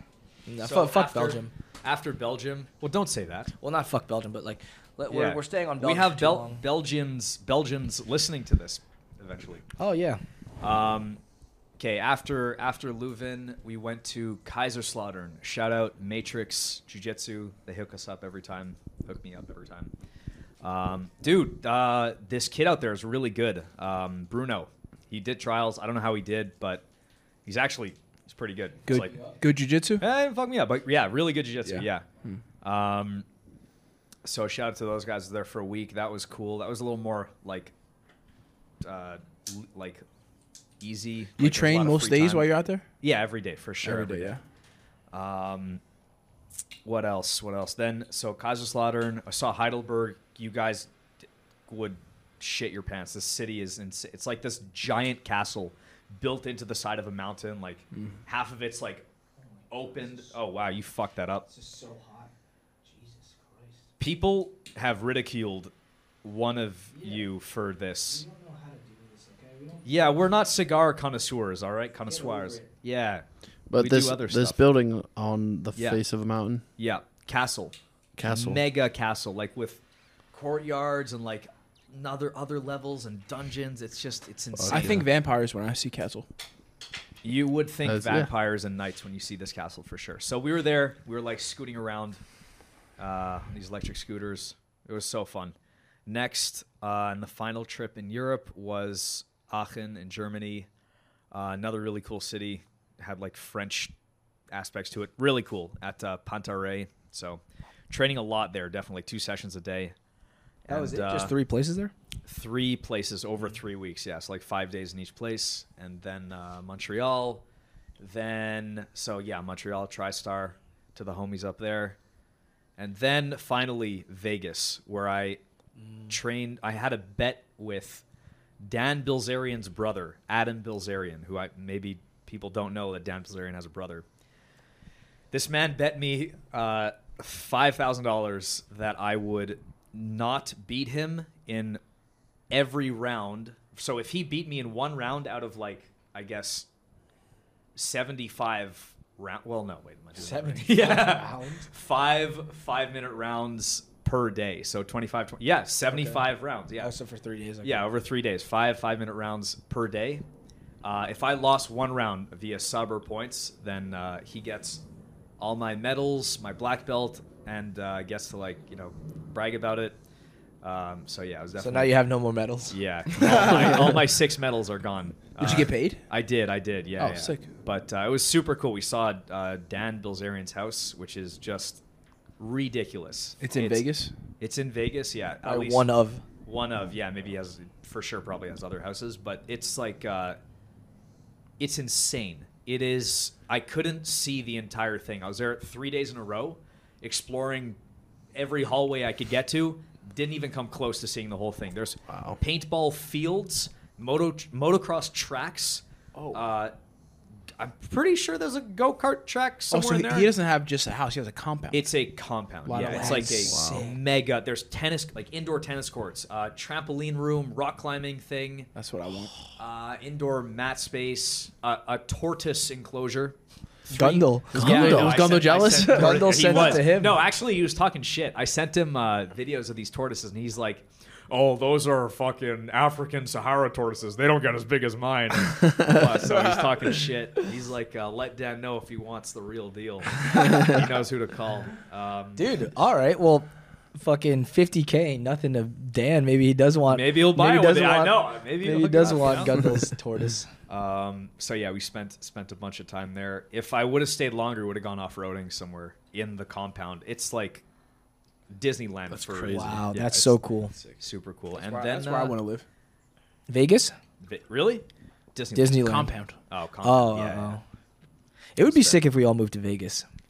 Museum. Nah, So fu- fuck after- belgium After Belgium, well, don't say that. well not fuck belgium but like let, Yeah. we're, we're staying on belgium We have for too Bel- long. Belgians Belgians listening to this eventually. oh yeah Um, okay, after after Leuven, we went to Kaiserslautern. Shout out Matrix Jiu Jitsu. They hook us up every time, hook me up every time. Um, dude, uh, this kid out there is really good. Um, Bruno, he did trials. I don't know how he did, but he's actually he's pretty good. It's Good, like- good jujitsu. Eh, fuck me up, but yeah, really good jiu-jitsu. Yeah. Yeah. Hmm. Um, so shout out to those guys there for a week. That was cool. That was a little more like, uh, l- like easy. Like, You there's a lot train of most free days time. while you're out there. Yeah, every day for sure. yeah. Um, what else? What else? Then so Kaiserslautern. I saw Heidelberg. You guys d- would shit your pants. This city is ins- it's like this giant castle built into the side of a mountain. Like half of it's like opened. Oh wow, you fucked that up. just so hot jesus christ People have ridiculed one of you for this. don't know how to do this, okay? We don't Yeah, we're not cigar connoisseurs, all right? Connoisseurs. it. Yeah. But We do this other this stuff. building on the Yeah. face of a mountain Yeah, castle. castle. mega castle, like with courtyards and like another other levels and dungeons. It's just it's insane. I think vampires when I see castle. you would think That's- yeah. vampires and knights when you see this castle for sure. So we were there. We were like scooting around uh, on these electric scooters. It was so fun. Next, uh, and the final trip in Europe was Aachen in Germany. Uh, another really cool city. Had like French aspects to it. Really cool at uh, Pantarei. So training a lot there. Definitely two sessions a day. That was it. And, uh, Just three places there. three places over three weeks. Yes, like five days in each place, and then uh, Montreal, Then so yeah, Montreal TriStar to the homies up there. And then finally Vegas where I trained I had a bet with Dan Bilzerian's brother, Adam Bilzerian, who I maybe people don't know that Dan Bilzerian has a brother. This man bet me uh, five thousand dollars that I would not beat him in every round. So if he beat me in one round out of like I guess seventy-five round. Well, no, wait, am I doing that right? 75 yeah, rounds? five five-minute rounds per day. So 25, 20, yeah, seventy-five rounds. Yeah, Also for three days. okay. yeah, over three days, five five minute rounds per day. Uh, if I lost one round via sub or points, then uh, he gets all my medals, my black belt, and uh, gets to like you know brag about it. Um, so yeah, I was So definitely. now you have no more medals. yeah, all my, all my six medals are gone. Did you Uh, get paid? I did, I did. Yeah. Oh, yeah. sick. But uh, it was super cool. We saw uh, Dan Bilzerian's house, which is just ridiculous. It's in Vegas. It's in Vegas. Yeah, at Or least- one of. one of yeah maybe he has for sure probably has other houses but it's like uh it's insane it is i couldn't see the entire thing i was there three days in a row exploring every hallway i could get to didn't even come close to seeing the whole thing there's Wow. paintball fields moto motocross tracks oh uh i'm pretty sure there's a go-kart track Oh, somewhere so in he, there he doesn't have just a house; he has a compound. it's a compound. Wow, yeah, it's that's like a sick. mega. There's tennis, like indoor tennis courts, uh, trampoline room, rock climbing thing, that's what I want. uh, indoor mat space, uh, a tortoise enclosure. Gundle. I Gundle- know, was I Gundle sent- I jealous? sent- Gundle he sent it was. to him. No, actually, he was talking shit. I sent him uh, videos of these tortoises, and he's like, "Oh, those are fucking African Sahara tortoises. They don't get as big as mine." Uh, so he's talking shit. He's like, uh, "Let Dan know if he wants the real deal. he knows who to call." Um, Dude, all right. Well, fucking 50K, ain't nothing to Dan. Maybe he does want. Maybe he'll buy one. doesn't I want- know. Maybe Maybe he'll he hook it does up, you want know? Gundle's tortoise. Um, so yeah, we spent spent a bunch of time there. If I would have stayed longer, would have gone off roading somewhere in the compound. It's like Disneyland for crazy. Wow, Yeah, that's it's so cool. super cool. and Wow, then that's where I uh, want to live. Vegas? vi- really Disneyland. Disneyland. Compound. Oh, compound. Oh, yeah, uh-oh. yeah. It would be sick if we all moved to Vegas.